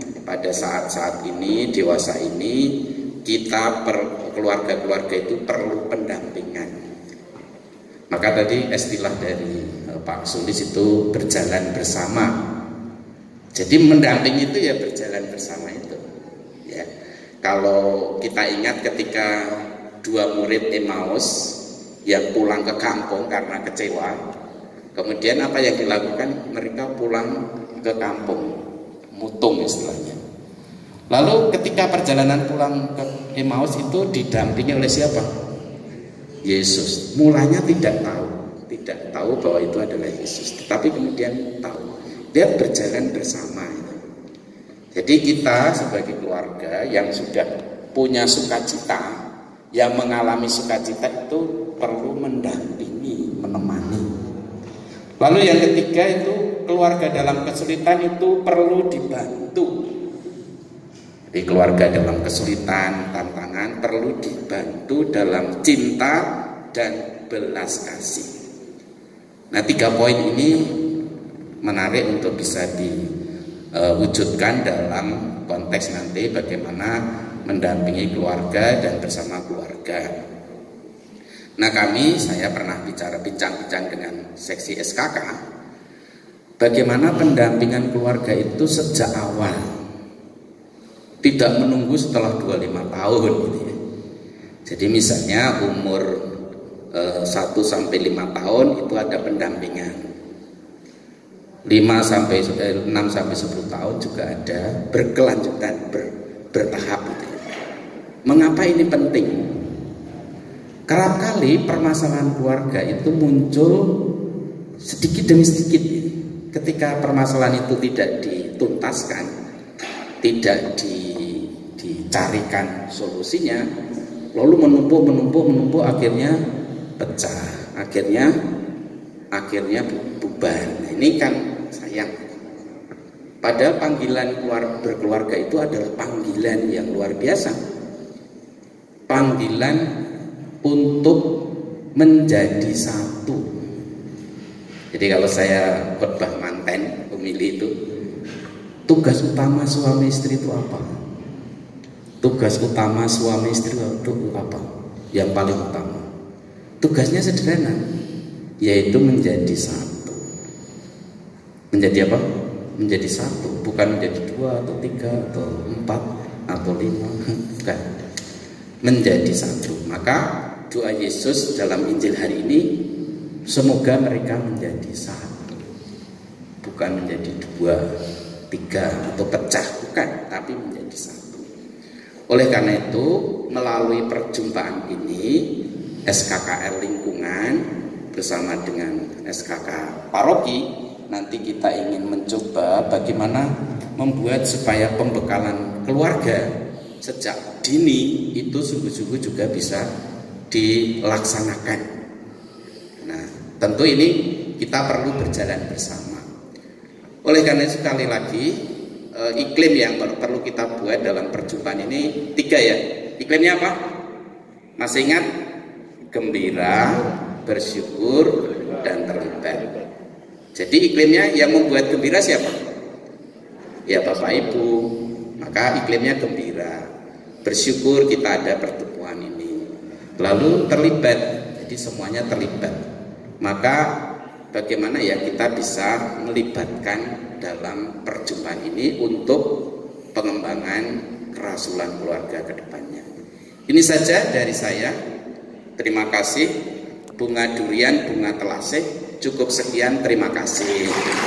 pada saat-saat ini dewasa ini kita per keluarga-keluarga itu perlu pendampingan. Maka tadi istilah dari eh, Pak Sulis itu berjalan bersama. Jadi mendampingi itu ya berjalan bersama itu. Kalau kita ingat ketika dua murid Emmaus yang pulang ke kampung karena kecewa. Kemudian apa yang dilakukan? Mereka pulang ke kampung, mutung istilahnya. Lalu ketika perjalanan pulang ke Emmaus itu didampingi oleh siapa? Yesus. Mulanya tidak tahu, tidak tahu bahwa itu adalah Yesus. Tetapi kemudian tahu. Dia berjalan bersama. Jadi kita sebagai keluarga yang sudah punya sukacita, yang mengalami sukacita itu perlu mendampingi, menemani. Lalu yang ketiga itu keluarga dalam kesulitan itu perlu dibantu. Jadi keluarga dalam kesulitan, tantangan perlu dibantu dalam cinta dan belas kasih. Nah tiga poin ini menarik untuk bisa diwujudkan dalam konteks nanti bagaimana mendampingi keluarga dan bersama keluarga. Nah kami, saya pernah bicara bincang-bincang dengan seksi SKK Bagaimana pendampingan keluarga itu sejak awal Tidak menunggu setelah 25 tahun gitu ya. Jadi misalnya umur eh, 1 sampai 5 tahun itu ada pendampingan 5 sampai eh, 6 sampai 10 tahun juga ada berkelanjutan ber, bertahap gitu. Mengapa ini penting? Kerap kali permasalahan keluarga itu muncul sedikit demi sedikit. Ketika permasalahan itu tidak dituntaskan, tidak di, dicarikan solusinya, lalu menumpuk, menumpuk, menumpuk, akhirnya pecah, akhirnya akhirnya bubar. Nah, ini kan sayang. Padahal panggilan keluar, berkeluarga itu adalah panggilan yang luar biasa. Panggilan untuk menjadi satu. Jadi kalau saya khotbah manten pemilih itu tugas utama suami istri itu apa? Tugas utama suami istri itu apa? Yang paling utama. Tugasnya sederhana, yaitu menjadi satu. Menjadi apa? Menjadi satu, bukan menjadi dua atau tiga atau empat atau lima, bukan. Menjadi satu. Maka doa Yesus dalam Injil hari ini semoga mereka menjadi satu bukan menjadi dua tiga atau pecah bukan tapi menjadi satu oleh karena itu melalui perjumpaan ini SKKR lingkungan bersama dengan SKK paroki nanti kita ingin mencoba bagaimana membuat supaya pembekalan keluarga sejak dini itu sungguh-sungguh juga bisa dilaksanakan. Nah, tentu ini kita perlu berjalan bersama. Oleh karena itu sekali lagi eh, iklim yang perlu kita buat dalam perjumpaan ini tiga ya. Iklimnya apa? Masih ingat? Gembira, bersyukur. Jadi iklimnya yang membuat gembira siapa? Ya Bapak Ibu. Maka iklimnya gembira. Bersyukur kita ada pertemuan ini. Lalu terlibat. Jadi semuanya terlibat. Maka bagaimana ya kita bisa melibatkan dalam perjumpaan ini untuk pengembangan kerasulan keluarga ke depannya. Ini saja dari saya. Terima kasih. Bunga durian bunga telasih cukup sekian terima kasih